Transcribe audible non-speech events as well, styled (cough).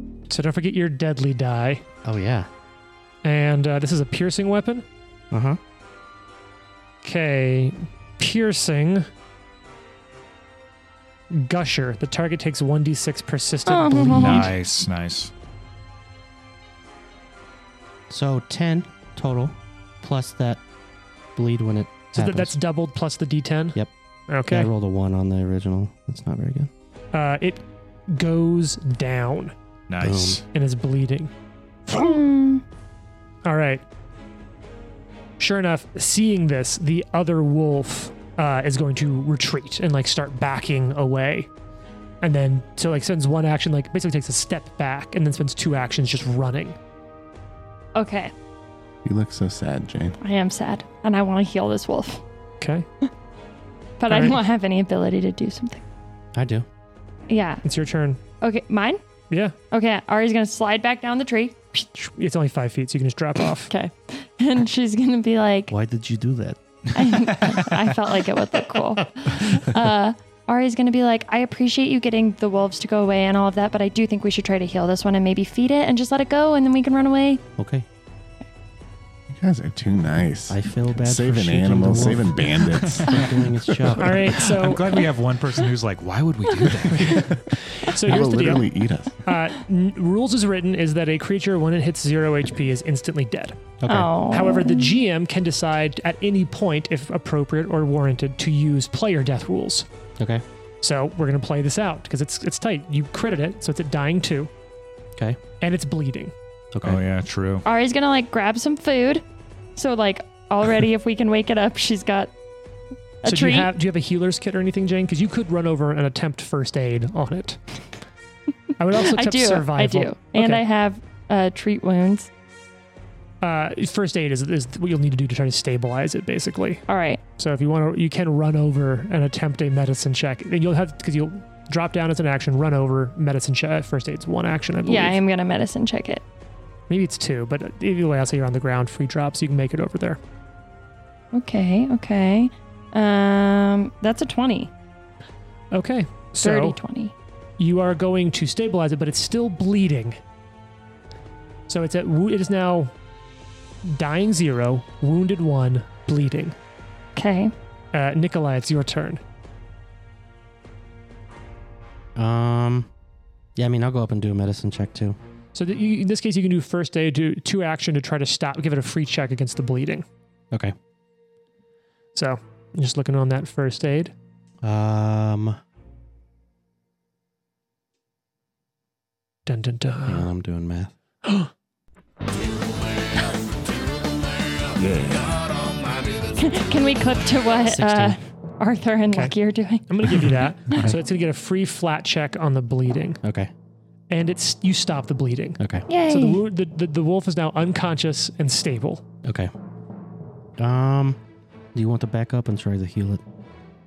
So don't forget your deadly die, Oh, yeah. and uh, this is a piercing weapon. Uh Uh-huh. huh. Okay, piercing. Gusher. The target takes 1d6 persistent Oh. bleed. Nice, nice. So 10 total plus that bleed when it. So th- happens. that's doubled plus the d10? Yep. Yeah, Okay. I rolled a 1 on the original. That's not very good. Uh, it goes down Nice. and is bleeding. Hmm. All right. Sure enough, seeing this, the other wolf uh, is going to retreat and like start backing away. And then, so like spends one action, like basically takes a step back and then spends two actions just running. Okay, You look so sad, Jane. I am sad, and I want to heal this wolf, Okay. but I All right. don't have any ability to do something. I do. Yeah. It's your turn. Okay, mine. Yeah. Okay, Ari's gonna slide back down the tree. It's only five feet, so you can just drop off. Okay, (laughs) and she's gonna be like, Why did you do that? I, I felt like it would (laughs) look cool. Uh, Ari's going to be like, I appreciate you getting the wolves to go away and all of that, but I do think we should try to heal this one and maybe feed it and just let it go and then we can run away. Okay. You guys are too nice. I feel bad for saving shooting animals, the wolf (laughs) saving bandits. for doing its job. All (laughs) right. I'm So, glad we have one person who's like, why would we do that? so they will here's the deal. literally eat us. Uh, n- rules is written is that a creature, when it hits zero HP, is instantly dead. Okay. Oh. However, the GM can decide at any point, if appropriate or warranted, to use player death rules. Okay. So we're gonna play this out because it's it's tight. You critted it, so it's at dying two, Okay. and it's bleeding. (laughs) Okay. oh, yeah, true. Ari's going to like grab some food. So, like, already if we can wake it up, she's got a so do treat. you have do you have a healer's kit or anything, Jane? Because you could run over and attempt first aid on it. I would also (laughs) I attempt do. survival. I do. And I Okay. have uh, treat wounds. uh, first aid is, is what you'll need to do to try to stabilize it, basically. All right. So if you want to, you can run over and attempt a medicine check. Then you'll have because you'll drop down as an action, run over medicine check. First aid's one action, I believe. Yeah, I am going to medicine check it. maybe it's two, but either way, I'll say you're on the ground, free drops. You can make it over there. Okay. Okay. Um, That's a 20. Okay, so 30, 20. you are going to stabilize it, but it's still bleeding. So it's at wo- it is now dying zero, wounded one, bleeding. Okay. Uh, Nikolai, it's your turn. Um. Yeah, I mean, I'll go up and do a medicine check too. So that you, in this case, you can do first aid, do two action to try to stop, give it a free check against the bleeding. Okay. So just looking on that first aid. Um. Dun dun hang dun. on, I'm doing math. Can we clip to what uh, 16. Arthur and Okay. Lucky are doing? I'm gonna give you that. So it's gonna get a free flat check on the bleeding, Okay. and it's you stop the bleeding. Okay. Yay. So the, wo- the, the the wolf is now unconscious and stable. Okay. Um. Do you want to back up and try to heal it?